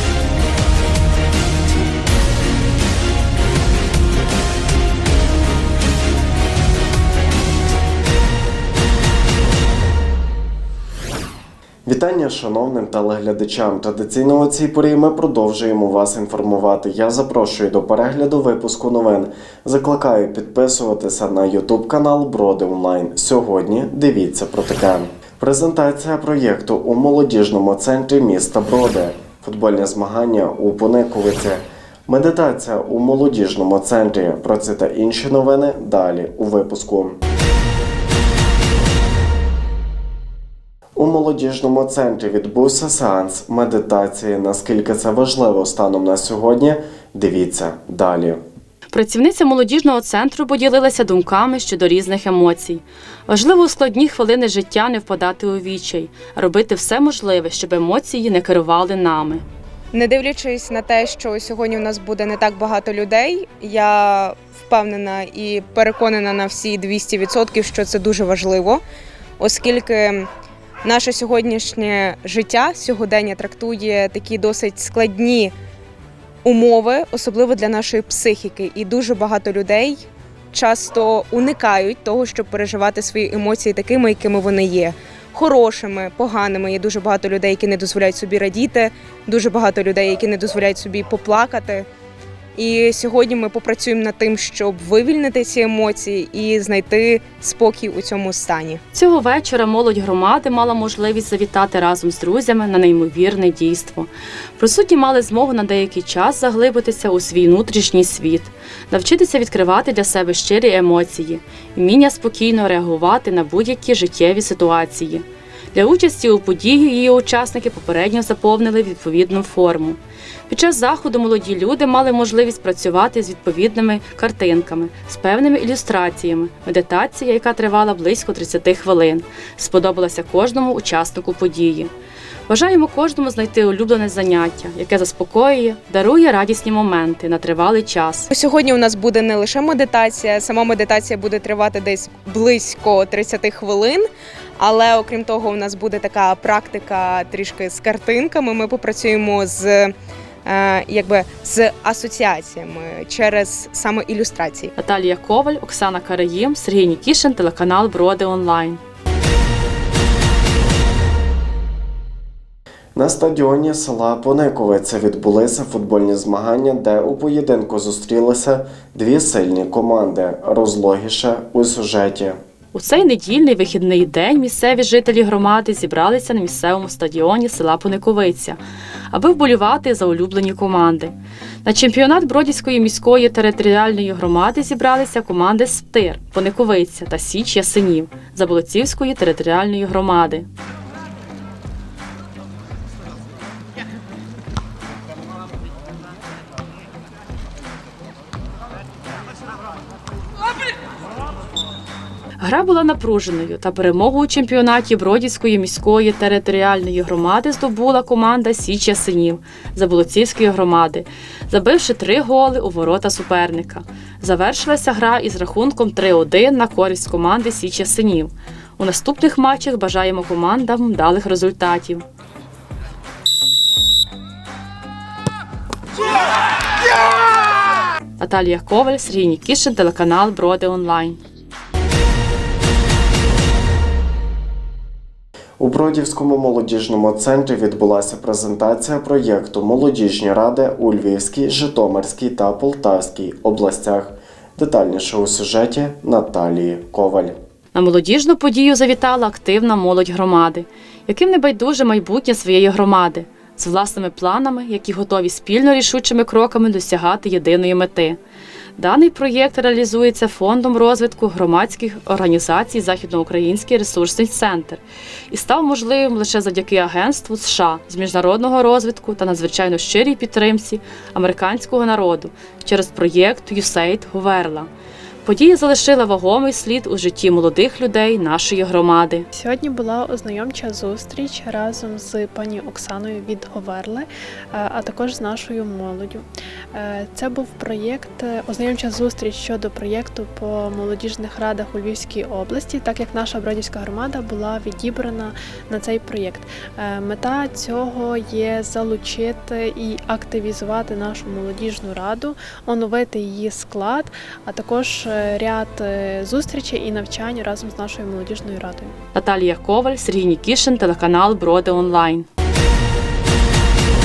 Вітання шановним телеглядачам. Традиційно у цій порі ми продовжуємо вас інформувати. Я запрошую до перегляду випуску новин. Закликаю підписуватися на YouTube канал Броди Онлайн. Сьогодні дивіться про таке. Презентація проєкту у молодіжному центрі міста Броди. Футбольне змагання у Пониковиці. Медитація у молодіжному центрі. Про це та інші новини далі у випуску. У молодіжному центрі відбувся сеанс медитації. Наскільки це важливо станом на сьогодні? Дивіться далі. Працівниця молодіжного центру поділилася думками щодо різних емоцій. Важливо у складні хвилини життя не впадати у відчай, робити все можливе, щоб емоції не керували нами. Не дивлячись на те, що сьогодні у нас буде не так багато людей, я впевнена і переконана на всі 200%, що це дуже важливо, оскільки наше сьогоднішнє життя, сьогодення трактує такі досить складні умови, особливо для нашої психіки. І дуже багато людей часто уникають того, щоб переживати свої емоції такими, якими вони є. Хорошими, поганими. Є дуже багато людей, які не дозволяють собі радіти, дуже багато людей, які не дозволяють собі поплакати. І сьогодні ми попрацюємо над тим, щоб вивільнити ці емоції і знайти спокій у цьому стані. Цього вечора молодь громади мала можливість завітати разом з друзями на неймовірне дійство. Присутні мали змогу на деякий час заглибитися у свій внутрішній світ, навчитися відкривати для себе щирі емоції, вміння спокійно реагувати на будь-які життєві ситуації. Для участі у події її учасники попередньо заповнили відповідну форму. Під час заходу молоді люди мали можливість працювати з відповідними картинками, з певними ілюстраціями. Медитація, яка тривала близько 30 хвилин, сподобалася кожному учаснику події. Бажаємо кожному знайти улюблене заняття, яке заспокоює, дарує радісні моменти на тривалий час. Сьогодні у нас буде не лише медитація, сама медитація буде тривати десь близько 30 хвилин. Але окрім того, у нас буде така практика трішки з картинками. Ми попрацюємо з е, якби з асоціаціями через саме ілюстрації. Наталія Коваль, Оксана Караїм, Сергій Нікішин, телеканал Броди Онлайн. На стадіоні села Пониковиця відбулися футбольні змагання, де у поєдинку зустрілися дві сильні команди. Розлогіше у сюжеті. У цей недільний вихідний день місцеві жителі громади зібралися на місцевому стадіоні села Пониковиця, аби вболівати за улюблені команди. На чемпіонат Бродівської міської територіальної громади зібралися команди Стир, Пониковиця та Січ Ясенів Заболоцівської територіальної громади. Гра була напруженою, та перемогу у чемпіонаті Бродівської міської територіальної громади здобула команда Січ Ясенів Заболоцівської громади, забивши три голи у ворота суперника. Завершилася гра із рахунком 3-1 на користь команди Січ Ясенів. У наступних матчах бажаємо командам вдалих результатів. Наталія Коваль, Сергій Нікішин, телеканал Броди Онлайн. У Бродівському молодіжному центрі відбулася презентація проєкту Молодіжні ради у Львівській, Житомирській та Полтавській областях. Детальніше у сюжеті Наталії Коваль. На молодіжну подію завітала активна молодь громади, яким не байдуже майбутнє своєї громади, з власними планами, які готові спільно рішучими кроками досягати єдиної мети. Даний проєкт реалізується фондом розвитку громадських організацій Західноукраїнський ресурсний центр і став можливим лише завдяки агентству США з міжнародного розвитку та надзвичайно щирій підтримці американського народу через проєкт USAID Говерла. Подія залишила вагомий слід у житті молодих людей нашої громади. Сьогодні була ознайомча зустріч разом з пані Оксаною від Говерли, е, а також з нашою молоддю. Е, Це був проєкт, е, ознайомча зустріч щодо проєкту по молодіжних радах у Львівській області, так як наша бродівська громада була відібрана на цей проєкт. Мета цього є залучити і активізувати нашу молодіжну раду, оновити її склад, а також ряд е, зустрічей і навчань разом з нашою молодіжною радою. Наталія Коваль, Сергій Нікішин, телеканал Броди Онлайн.